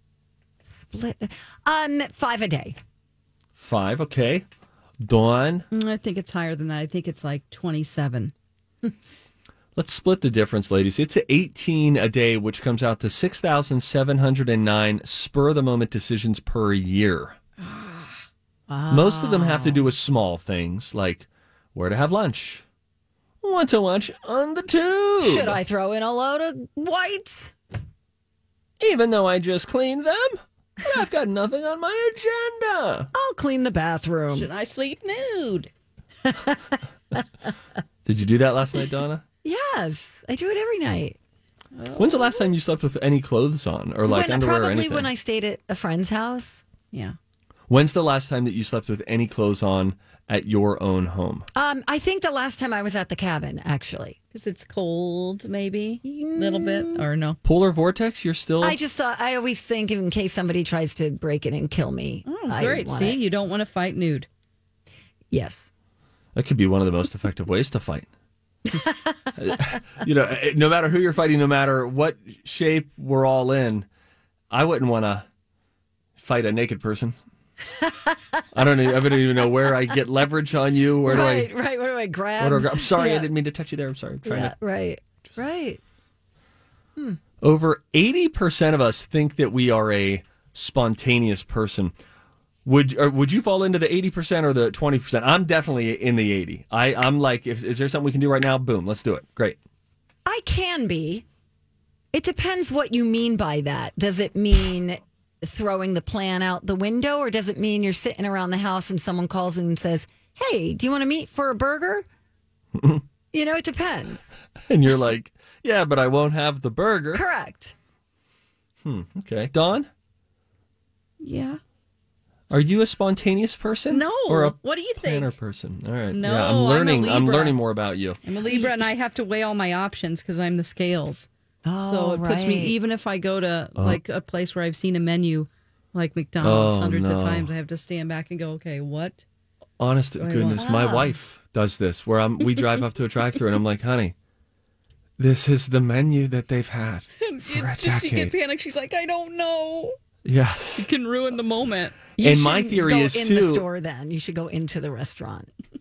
Split. Um, five a day. Five, okay. Dawn, Mm, I think it's higher than that. I think it's like 27. let's split the difference, ladies. It's 18 a day, which comes out to 6,709 spur of the moment decisions per year. Ah. Most of them have to do with small things like where to have lunch, what to watch on the tube. Should I throw in a load of whites? Even though I just cleaned them, but I've got nothing on my agenda. I'll clean the bathroom. Should I sleep nude? Did you do that last night, Donna? Yes, I do it every night. When's the last time you slept with any clothes on or like when, underwear or probably anything? when I stayed at a friend's house. Yeah. When's the last time that you slept with any clothes on at your own home? Um, I think the last time I was at the cabin, actually. Because it's cold, maybe a little bit, or no? Polar vortex? You're still. I just thought I always think in case somebody tries to break it and kill me. Oh, I great. want See, it. you don't want to fight nude. yes, That could be one of the most effective ways to fight. you know, eh, no matter who you're fighting, no matter what shape we're all in, I wouldn't want to fight a naked person. I don't. know- I don't even know where I get leverage on you. Where do right, I? right. What do I grab? Where do I go? I'm sorry, I didn't mean to touch you there. I'm sorry. I'm trying Yeah, to. right, right. Over 80% of us think that we are a spontaneous person. Would or would you fall into the 80% or the 20%? I'm definitely in the 80. I, I'm like, if, is there something we can do right now? Boom, let's do it. Great. I can be. It depends what you mean by that. Does it mean throwing the plan out the window, or does it mean you're sitting around the house and someone calls and says, "Hey, do you want to meet for a burger?" you know, it depends. And you're like, yeah, but I won't have the burger. Correct. Okay. Don, Yeah. are you a spontaneous person? No. Or a What do you think? planner person? All right. No, Yeah, I'm I'm a learning. I'm, Libra. learning more about you. I'm a Libra and I have to weigh all my options because I'm the scales. so it puts me, right. even if I go to like a place where I've seen a menu like McDonald's Uh-huh. Oh, hundreds of no. times, I have to stand back and go, okay, what? Honest to goodness, my wife does this where I'm, we drive up to a drive through and I'm like, honey, this is the menu that they've had for a Just she decade. can panic. She's like, I don't know. yes. Can ruin the moment. and my shouldn't theory go is in too. the store. Then you should go into the restaurant.